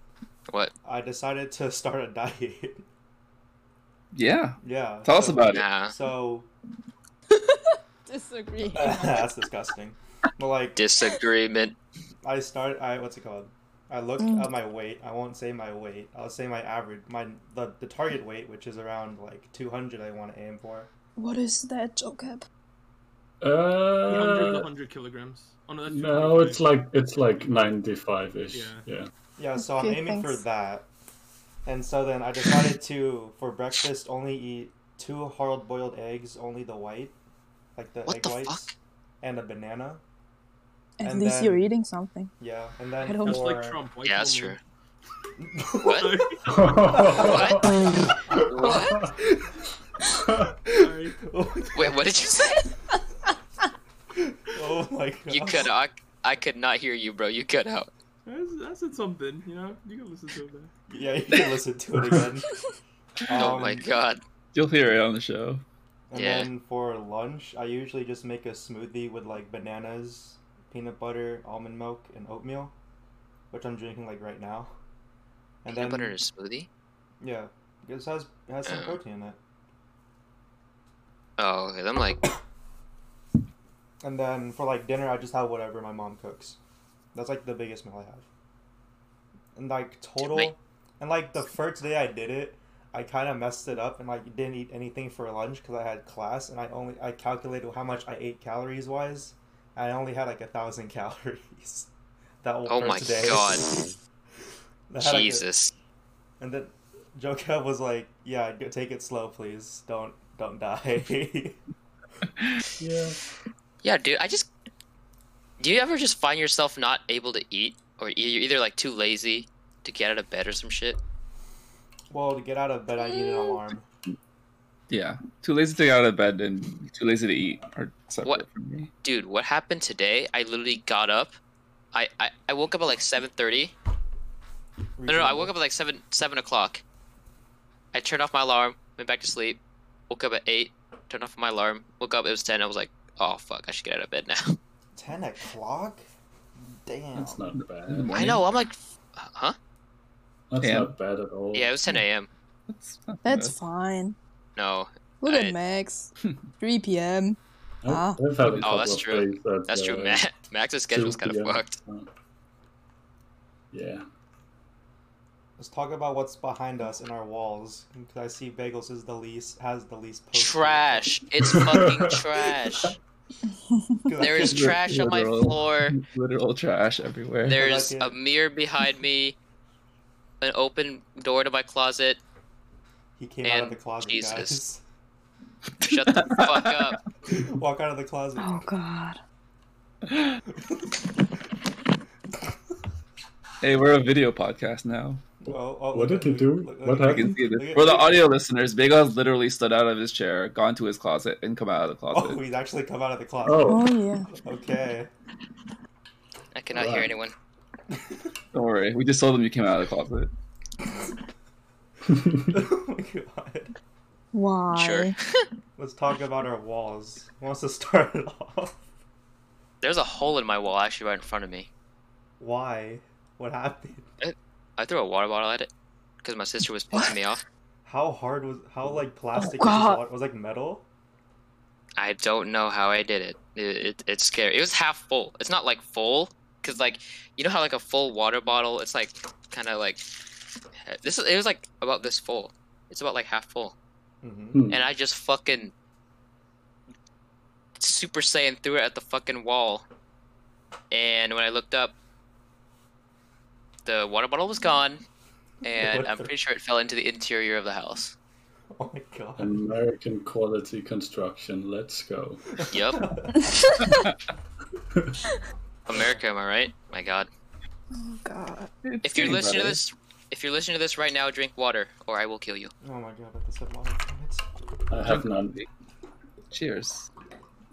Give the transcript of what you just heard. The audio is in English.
What? I decided to start a diet. Yeah. yeah. Tell us so- about it. Nah, So Disagree. that's disgusting. But like, disagreement. I start. I what's it called? I looked Mm. at my weight. I won't say my weight. I'll say my average, my the, the target weight, which is around like 200. I want to aim for. What is that, Jokab? Hundred Uh, 100 kilograms. Oh no, that's no, 200. it's like it's like 95 ish. Yeah. Yeah. Yeah, so I'm Okay, aiming for thanks. that. And so then I decided to for breakfast only eat two hard boiled eggs, only the white, like the What egg the whites, and a banana. At And least then- you're eating something. Yeah, and I then don't- just for like Trump. White Yeah, that's woman. What? Sorry. What? what? sorry. Wait, what did you say? oh my god. You cut out. I could not hear you, bro. You cut out. I, I said something, you know? You can listen to it back. Yeah, you can listen to it again. oh Um, my god. You'll hear it on the show. And Yeah. then for lunch, I usually just make a smoothie with like bananas, peanut butter, almond milk, and oatmeal, which I'm drinking like right now. And then Peanut butter in a smoothie? yeah, this has it has some Oh. protein in it. Oh, okay. I'm like, And then for like dinner, I just have whatever my mom cooks. That's like the biggest meal I have. And like total, wait. and like the first day I did it, I kind of messed it up and like didn't eat anything for lunch because I had class and I only I calculated how much I ate calories wise. I only had like a thousand calories. That whole oh my first day. god. I had, like, a- Jesus. and then Joe Kev was like, "Yeah, go- take it slow, please. Don't don't die." Yeah. Yeah, dude. I just. Do you ever just find yourself not able to eat, or e- you're either like too lazy to get out of bed or some shit? well, to get out of bed, I need an alarm. Yeah. Too lazy to get out of bed and too lazy to eat are separate What? from me. Dude, what happened today? I literally got up. I, I, I woke up at like 7:30. No, no, no, I woke up at like seven seven o'clock. I turned off my alarm, went back to sleep, woke up at eight, turned off my alarm, woke up. It was ten. I was like, oh fuck, I should get out of bed now. Ten o'clock? Damn. That's not In the bad. I morning? know. I'm like, huh? That's Yeah. not bad at all. Yeah, it was ten a.m. That's, not That's bad. fine. No, Look I- at Max. 3 p.m. I've, Ah. I've had a Oh, couple that's of true. days that, that's uh, true. Ma- Max's schedule's 2 kind of PM. fucked. Yeah. Let's talk about what's behind us in our walls. Because I see Bagels is the least has the least post. Trash. It's fucking trash. There is trash on my Literal. floor. Literal trash everywhere. There's like a it. mirror behind me. An open door to my closet. He came out of And the closet, Jesus. Shut the fuck up. guys. Walk out of the closet. Oh god. Hey, we're a video podcast now. Oh, oh, What look did you at- do? look- look- What look at- You can happened? see this. look at- For the audio listeners, Bagels literally stood out of his chair, gone to his closet, and come out of the closet. Oh, he's actually come out of the closet. Oh, Oh yeah. Okay. I cannot hear Right. anyone. Don't worry, we just told him you came out of the closet. oh my god. Why? Sure. Let's talk about our walls. Who wants to start it off? There's a hole in my wall actually right in front of me. Why? What happened? I threw a water bottle at it because my sister was pissing me off. How hard was how like Oh, plastic was, God. this wa- was like metal? I don't know how I did it. It, it. It's scary. It was half full. It's not like full because like you know how like a full water bottle. It's like kind of like this. is It was like about this full. It's about like half full, Mm-hmm. hmm. and I just fucking Super Saiyan threw it at the fucking wall. And when I looked up, the water bottle was gone, and What I'm the- pretty sure it fell into the interior of the house. Oh my god. American quality construction. Let's go. Yep. America, am I right? My God. Oh god. If you're listening to this, if you're listening to this right now, drink water, or I will kill you. Oh my god, but this is water. Damn it. I have none. cheers.